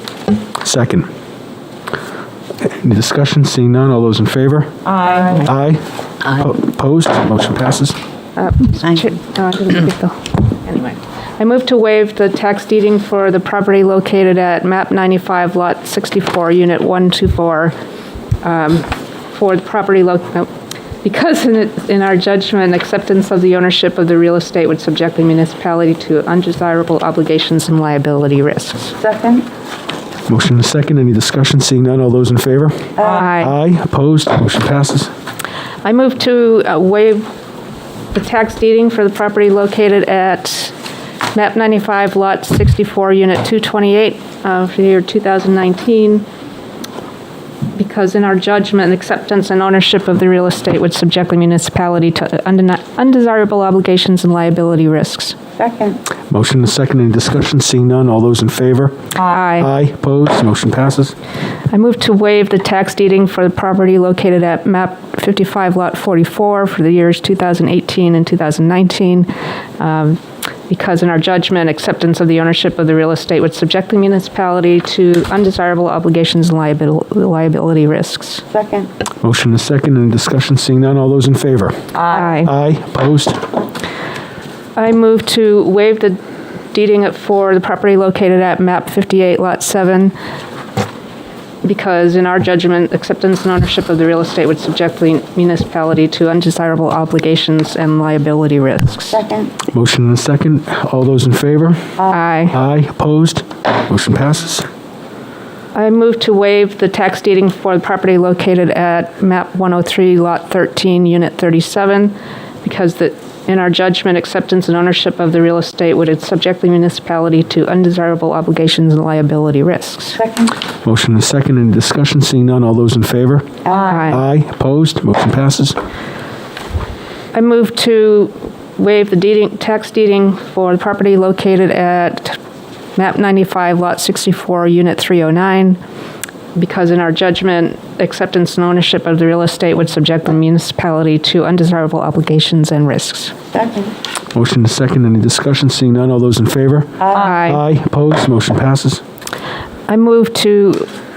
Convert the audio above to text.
Second. Any discussion? Seeing none, all those in favor? Aye. Aye. Opposed? Motion passes. Ch- no, I didn't get the- Anyway, I move to waive the tax deeding for the property located at map 95, lot 64, unit 124, um, for the property, lo- no, because in it- in our judgment, acceptance of the ownership of the real estate would subject the municipality to undesirable obligations and liability risks. Second? Motion and second. Any discussion? Seeing none, all those in favor? Aye. Aye. Opposed? Motion passes. I move to uh, waive the tax deeding for the property located at map 95, lot 64, unit 228, uh, for the year 2019, because in our judgment, acceptance and ownership of the real estate would subject the municipality to undeni- undesirable obligations and liability risks. Second. Motion and second. Any discussion? Seeing none, all those in favor? Aye. Aye. Opposed? Motion passes. I move to waive the tax deeding for the property located at map 55, lot 44, for the years 2018 and 2019, um, because in our judgment, acceptance of the ownership of the real estate would subject the municipality to undesirable obligations and liabil- liability risks. Second. Motion and second. Any discussion? Seeing none, all those in favor? Aye. Aye. Opposed? I move to waive the deeding it for the property located at map 58, lot 7, because in our judgment, acceptance and ownership of the real estate would subject the municipality to undesirable obligations and liability risks. Second. Motion and second. All those in favor? Aye. Aye. Opposed? Motion passes. I move to waive the tax deeding for the property located at map 103, lot 13, unit 37, because the, in our judgment, acceptance and ownership of the real estate would subject the municipality to undesirable obligations and liability risks. Second. Motion and second. Any discussion? Seeing none, all those in favor? Uh, Aye. Opposed? Motion passes. I move to waive the deeding, tax deeding for the property located at map 95, lot 64, unit 309, because in our judgment, acceptance and ownership of the real estate would subject the municipality to undesirable obligations and risks. Second. Motion is second. Any discussion? Seeing none, all those in favor? Aye. Opposed? Motion passes. I move to